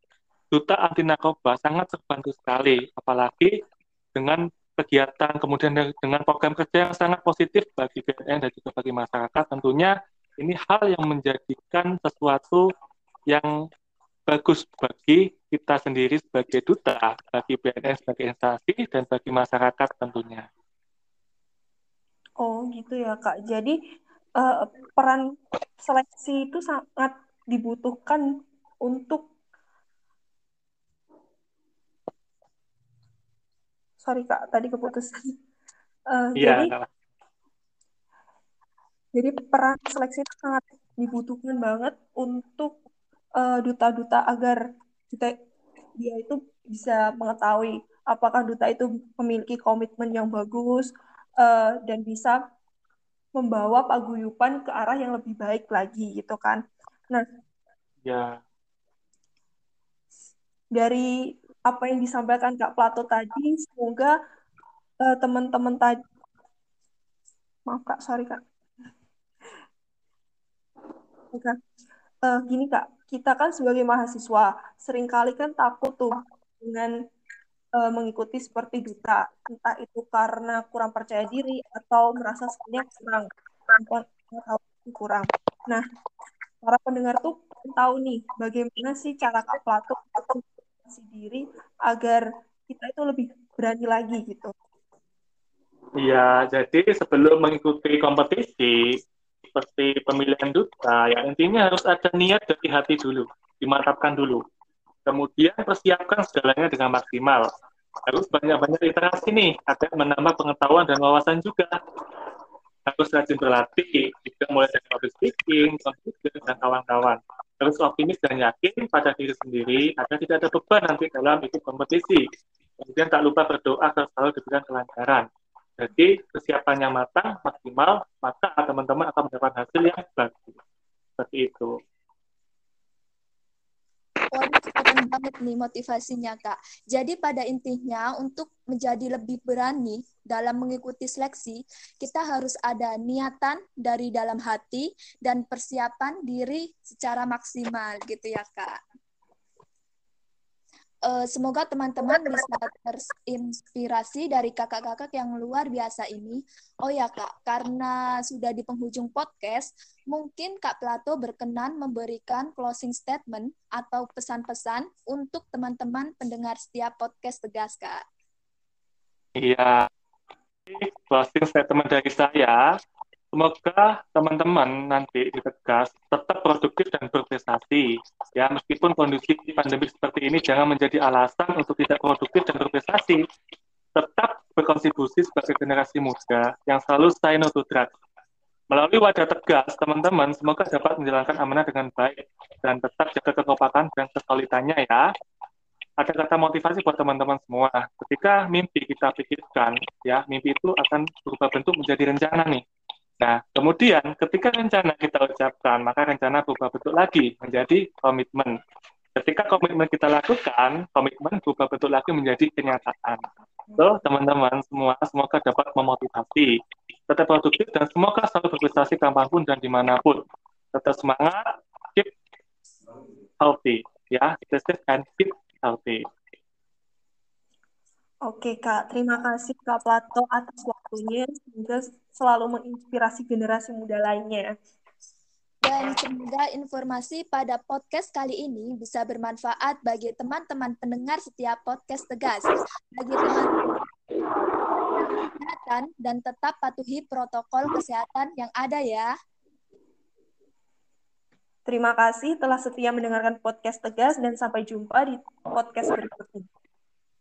duta anti narkoba sangat terbantu sekali, apalagi dengan kegiatan kemudian dengan program kerja yang sangat positif bagi BNN dan juga bagi masyarakat. Tentunya ini hal yang menjadikan sesuatu yang bagus bagi kita sendiri sebagai duta, bagi BNN sebagai instansi, dan bagi masyarakat tentunya. Oh gitu ya Kak. Jadi uh, peran seleksi itu sangat dibutuhkan untuk sorry kak tadi keputus uh, Iya. jadi jadi peran seleksi itu sangat dibutuhkan banget untuk uh, duta-duta agar kita dia itu bisa mengetahui apakah duta itu memiliki komitmen yang bagus uh, dan bisa membawa paguyupan ke arah yang lebih baik lagi gitu kan. Nah, ya. dari apa yang disampaikan Kak Plato tadi, semoga uh, teman-teman tadi, maaf Kak, sorry Kak. Uh, gini Kak, kita kan sebagai mahasiswa sering kali kan takut tuh dengan uh, mengikuti seperti duta, entah itu karena kurang percaya diri atau merasa sebenarnya kurang kurang. Nah, para pendengar tuh tahu nih bagaimana sih cara Kak Plato untuk diri agar kita itu lebih berani lagi gitu. Iya, jadi sebelum mengikuti kompetisi, seperti pemilihan duta, ya intinya harus ada niat dari hati dulu, dimantapkan dulu. Kemudian persiapkan segalanya dengan maksimal. Harus banyak-banyak literasi nih, agar menambah pengetahuan dan wawasan juga. Harus rajin berlatih, juga mulai dari public speaking, dan kawan-kawan. Harus optimis dan yakin pada diri sendiri agar tidak ada beban nanti dalam ikut kompetisi. Kemudian tak lupa berdoa agar selalu diberikan kelancaran. Jadi kesiapannya matang, maksimal, maka teman-teman akan mendapat hasil yang bagus. Seperti itu. Waduh, keren banget nih motivasinya, Kak. Jadi pada intinya untuk menjadi lebih berani dalam mengikuti seleksi, kita harus ada niatan dari dalam hati dan persiapan diri secara maksimal gitu ya, Kak uh, semoga teman-teman bisa terinspirasi dari kakak-kakak yang luar biasa ini. Oh ya kak, karena sudah di penghujung podcast, mungkin Kak Plato berkenan memberikan closing statement atau pesan-pesan untuk teman-teman pendengar setiap podcast Tegas kak. Iya, closing statement dari saya Semoga teman-teman nanti di Tegas tetap produktif dan berprestasi. Ya, meskipun kondisi pandemi seperti ini jangan menjadi alasan untuk tidak produktif dan berprestasi. Tetap berkontribusi sebagai generasi muda yang selalu say no to drugs. Melalui wadah Tegas, teman-teman semoga dapat menjalankan amanah dengan baik dan tetap jaga kekompakan dan kesulitannya ya. Ada kata motivasi buat teman-teman semua. Ketika mimpi kita pikirkan, ya mimpi itu akan berubah bentuk menjadi rencana nih Nah, kemudian ketika rencana kita ucapkan, maka rencana berubah bentuk lagi menjadi komitmen. Ketika komitmen kita lakukan, komitmen berubah bentuk lagi menjadi kenyataan. So, teman-teman semua, semoga dapat memotivasi, tetap produktif, dan semoga selalu berprestasi kapan pun dan di mana pun. Tetap semangat, keep healthy. Ya, safe and keep healthy. Oke Kak, terima kasih Kak Plato atas waktunya. Semoga selalu menginspirasi generasi muda lainnya. Dan semoga informasi pada podcast kali ini bisa bermanfaat bagi teman-teman pendengar setiap podcast Tegas. Bagi teman-teman kesehatan dan tetap patuhi protokol kesehatan yang ada ya. Terima kasih telah setia mendengarkan podcast Tegas dan sampai jumpa di podcast berikutnya.